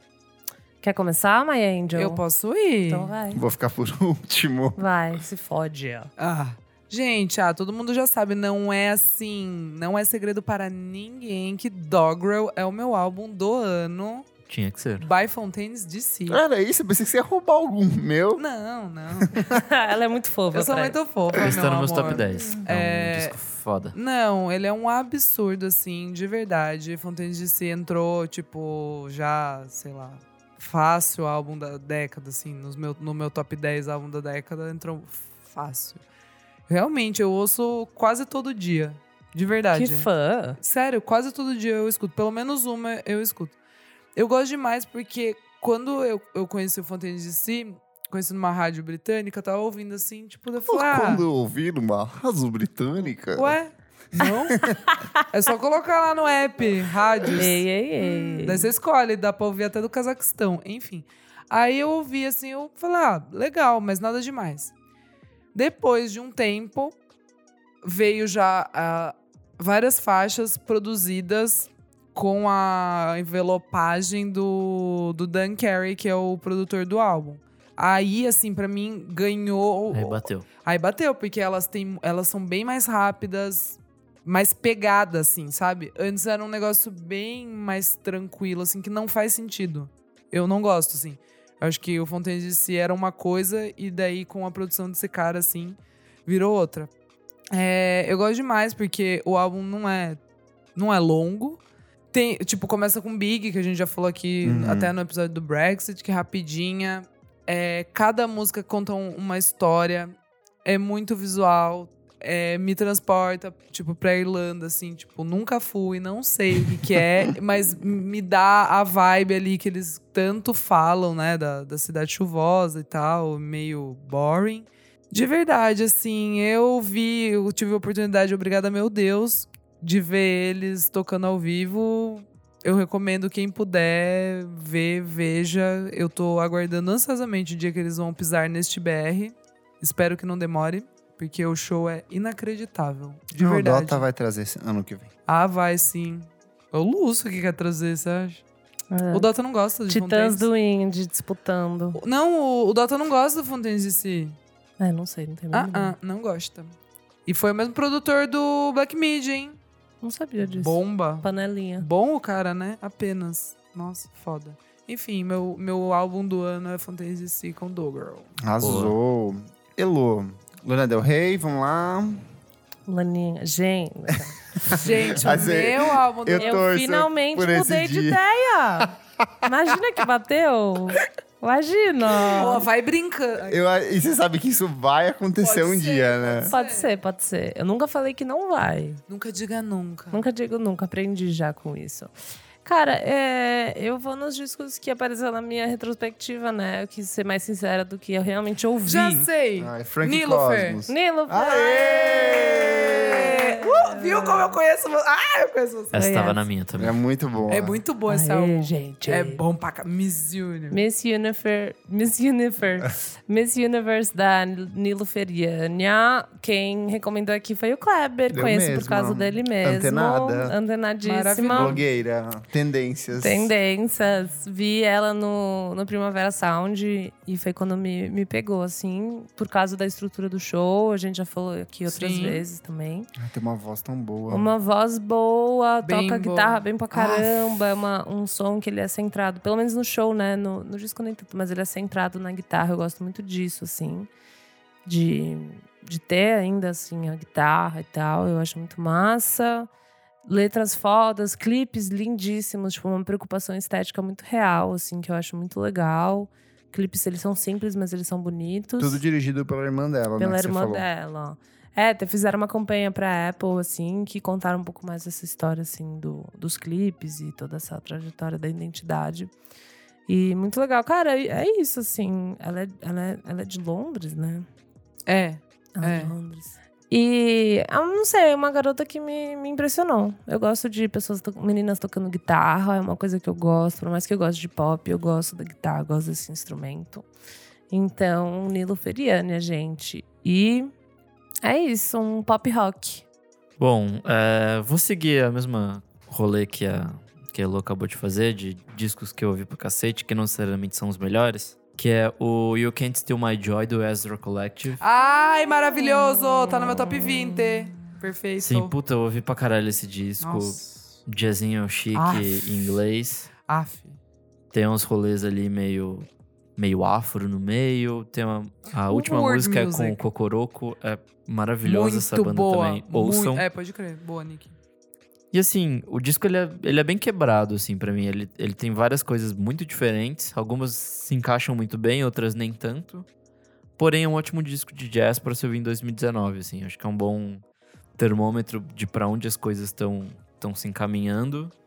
Quer começar, My Angel? Eu posso ir. Então vai. Vou ficar por último. Vai, se fode. Ah. Gente, ah, todo mundo já sabe, não é assim, não é segredo para ninguém que Dogrel é o meu álbum do ano é- Tinha que ser. by Fontaines DC. Ah. Era isso, eu pensei que você ia roubar algum meu. Não, não. Ela é muito fofa. Eu sou pra muito fofa, Ah, Ele meu está tá no meus amor. top 10. É É. um disco foda. Não, ele é um absurdo, assim, de verdade. Fontaines DC entrou, tipo, já, sei lá, fácil álbum da década, assim, nos meu, no meu top 10 álbum da década, entrou fácil. Realmente, eu ouço quase todo dia. De verdade. Que fã. Sério, quase todo dia eu escuto. Pelo menos uma eu escuto. Eu gosto demais porque quando eu, eu conheci o Fontaine de Si, conheci numa rádio britânica, eu tava ouvindo assim, tipo, eu Pô, falei, ah, Quando eu ouvi numa raso britânica. ué? Não? é só colocar lá no app, rádios. Ei, ei, ei. Hum, Daí você escolhe, dá pra ouvir até do Cazaquistão, enfim. Aí eu ouvi assim, eu falei, ah, legal, mas nada demais. Depois de um tempo, veio já ah, várias faixas produzidas com a envelopagem do, do Dan Carey, que é o produtor do álbum. Aí, assim, pra mim, ganhou. Aí bateu. Aí bateu, porque elas, têm, elas são bem mais rápidas, mais pegada, assim, sabe? Antes era um negócio bem mais tranquilo, assim, que não faz sentido. Eu não gosto, assim. Eu acho que o Fontaine de Si era uma coisa, e daí com a produção desse cara, assim, virou outra. É, eu gosto demais, porque o álbum não é, não é longo. Tem, tipo, começa com Big, que a gente já falou aqui Uhum. até no episódio do Brexit, que é rapidinha. É, cada música conta um- uma história é muito visual, é, me transporta, tipo, pra Irlanda, assim, tipo, nunca fui, não sei o que, que é, mas me dá a vibe ali que eles tanto falam, né, da, da cidade chuvosa e tal, meio boring. De verdade, assim, eu vi, eu tive a oportunidade, obrigada, meu Deus, de ver eles tocando ao vivo. Eu recomendo quem puder ver, veja. Eu tô aguardando ansiosamente o dia que eles vão pisar neste BR. Espero que não demore, porque o show é inacreditável. De não, verdade. O Dota vai trazer esse ano que vem. Ah, vai sim. É o Lúcio que quer trazer, você acha? O Dota não gosta de É. Titãs Fontaines. do Indy disputando. Não, o, o Dota não gosta do Fontaines de si. É, não sei, não tem Ah, nada. ah, não gosta. E foi o mesmo produtor do Black Mid, hein? Não sabia disso. Bomba. Panelinha. Bom o cara, né? Apenas. Nossa, foda. Enfim, meu, meu álbum do ano é Fontaines de Si com Do Girl. Arrasou. Elô. Luna Del Rey, vamos lá. Laninha. Gente, Gente, o Mas é- meu álbum do eu ano. eu torço finalmente por esse mudei de dia. ideia. Imagina que bateu. Ela Imagina. vai brincando. Eu, e você sabe que isso vai acontecer Pode um ser, dia, né? Pode ser, pode ser. Eu nunca falei que não vai. Nunca diga nunca. Nunca digo nunca, aprendi já com isso. Cara, é, eu vou nos discos que apareceram na minha retrospectiva, né? Eu quis ser mais sincera do que eu realmente ouvi. Já sei. Ai, Frank Nilufer. Cosmos. Nilo, Aê! Uh, viu como eu conheço você? Ah, eu conheço você. Essa tava essa. na minha também. É muito bom. né? É muito bom esse álbum. Aê, gente. É bom pra cá. Miss Universe. Miss Universe, Miss Universe, Miss Universe da Nilo Feriania. Quem recomendou aqui foi o Kleber, Eu conheço por mesma. causa dele mesmo. Antenada. Antenadíssima. Maravilhosa. Blogueira, tendências. Tendências. Vi ela no, no Primavera Sound e foi quando me, me pegou, assim, por causa da estrutura do show. A gente já falou aqui outras Sim. vezes também. Ai, tem uma voz tão boa. Uma voz boa, Bem boa. toca guitarra bem pra caramba, é uma, um som que ele é centrado, pelo menos no show, né? No, no disco nem tanto, mas ele é centrado na guitarra, eu gosto muito disso, assim. De, de ter ainda, assim, a guitarra e tal, eu acho muito massa. Letras fodas, clipes lindíssimos, tipo, uma preocupação estética muito real, assim, que eu acho muito legal. Clipes, eles são simples, mas eles são bonitos Tudo dirigido pela irmã dela, né? pela que você irmã falou. dela. É, até fizeram uma campanha pra Apple, assim, que contaram um pouco mais essa história, assim, do, dos clipes e toda essa trajetória da identidade. E muito legal. Cara, é é isso, assim. Ela é, ela é, ela é de Londres, né? É. Ela é. É. de Londres. E, ah, não sei, é uma garota que me, me impressionou. Eu gosto de pessoas, to- meninas tocando guitarra, é uma coisa que eu gosto. Por mais que eu goste de pop, eu gosto da guitarra, eu gosto desse instrumento. Então, Nilo Feriania, gente. E é isso, um pop rock. Bom, é, vou seguir a mesma rolê que a, que a Elô acabou de fazer, de discos que eu ouvi pra cacete, que não necessariamente são os melhores, que é o You Can't Steal My Joy, do Ezra Collective. Ai, maravilhoso. Tá no meu top 20. Perfeito. Sim, puta, eu ouvi pra caralho esse disco. Nossa. Ah. Jazzinho chique Aff. em inglês. Aff. Tem uns rolês ali meio meio afro no meio. Tem uma, a última World música é com music. o Cocoroco. É maravilhosa Muito essa banda boa. também. Ouçam. Muito- É, pode crer. Boa, Nick. E assim, o disco ele é, ele é bem quebrado, assim, pra mim. Ele, ele tem várias coisas muito diferentes. Algumas se encaixam muito bem, outras nem tanto. Porém, é um ótimo disco de jazz para se ouvir em 2019, assim. Acho que é um bom termômetro de para onde as coisas estão estão se encaminhando